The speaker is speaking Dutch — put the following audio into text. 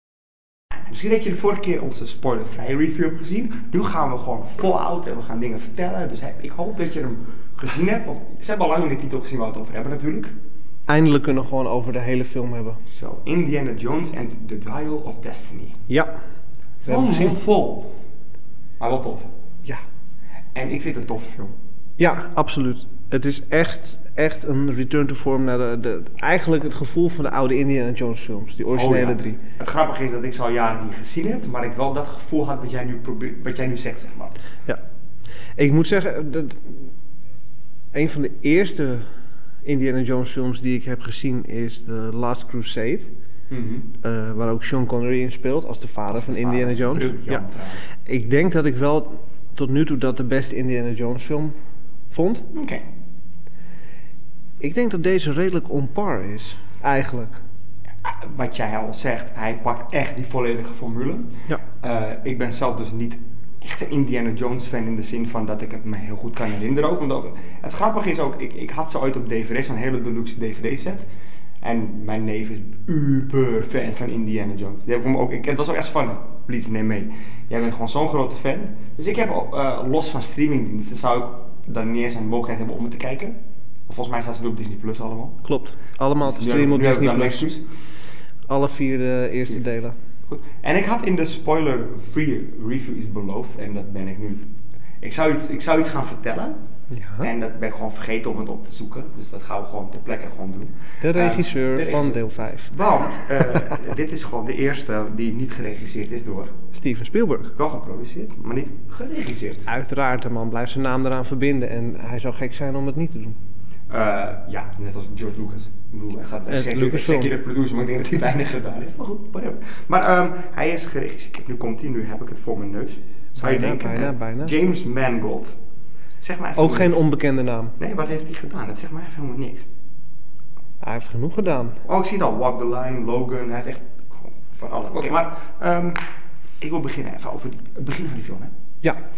Misschien heb je de vorige keer onze spoilervrij review hebt gezien. Nu gaan we gewoon vol out en we gaan dingen vertellen. Dus ik hoop dat je hem gezien hebt. Want ze hebben al lang in de titel gezien waar we het over hebben natuurlijk. Eindelijk kunnen we gewoon over de hele film hebben. Zo, Indiana Jones and the Dial of Destiny. Ja. Het We hebben is hem wel gezien. mond vol. Maar wel tof. Ja. En ik vind het een toffe film. Ja, absoluut. Het is echt, echt een return to form naar de, de- eigenlijk het gevoel van de oude Indiana Jones films. Die originele Oh ja. drie. Het grappige is dat ik ze al jaren niet gezien heb, maar ik wel dat gevoel had wat jij nu, probeert, wat jij nu zegt, zeg maar. Ja. Ik moet zeggen, dat, een van de eerste Indiana Jones films die ik heb gezien is The Last Crusade. eh, waar ook Sean Connery in speelt als de vader van Indiana Jones. Ja. Ik denk dat ik wel tot nu toe dat de beste Indiana Jones film vond. Oké. Ik denk dat deze redelijk on par is, eigenlijk. Ah, Wat jij al zegt, hij pakt echt die volledige formule. Ja. Eh, ik ben zelf dus niet echt een Indiana Jones fan in de zin van dat ik het me heel goed kan herinneren ook. Omdat het grappige is ook, ik, ik had ze ooit op DVD, zo'n hele deluxe DVD set. En mijn neef is uber fan van Indiana Jones. Die heb ik hem ook, ik, het was ook echt van, please neem mee. Jij bent gewoon zo'n grote fan. Dus ik heb al, eh, los van streamingdiensten zou ik dan niet eens een mogelijkheid hebben om het te kijken. Volgens mij staan ze nu op Disney Plus allemaal. Dus Klopt. Allemaal te streamen op Nu heb ik Disney+. daar Plus. niks toe. Alle vier de eerste delen. Goed. En ik had in de spoiler-free review iets beloofd en dat ben ik nu. Ik zou iets, ik zou iets gaan vertellen Ja. en dat ben ik gewoon vergeten om het op te zoeken. Dus dat gaan we gewoon ter plekke gewoon doen. De Eh, de regisseur regisseur. van deel 5. Want eh, dit is gewoon de eerste die niet geregisseerd is door. Steven Spielberg. Wel geproduceerd, maar niet geregisseerd. Uiteraard, de man blijft zijn naam eraan verbinden. En hij zou gek zijn om het niet te doen. Eh, ja, net als George Lucas. Ik bedoel, hij gaat Het zeker, Eh, Lucasfilm. zeker de producer, maar ik denk dat hij weinig gedaan heeft. Maar goed, whatever. Maar ehm, hij is geregisseerd. Nu komt hij, nu heb ik het voor mijn neus. Zou je Bijna, denken, bijna, hè? bijna. James Mangold. Zeg maar even Ook geen niks. onbekende naam. Nee, wat heeft hij gedaan? Dat zegt mij even helemaal niks. Hij heeft genoeg gedaan. Oh, ik zie het al. Walk the Line, Logan. Hij heeft echt gewoon van alles. Oké, maar ehm, ik wil beginnen even over het begin van die film. Hè. Ja.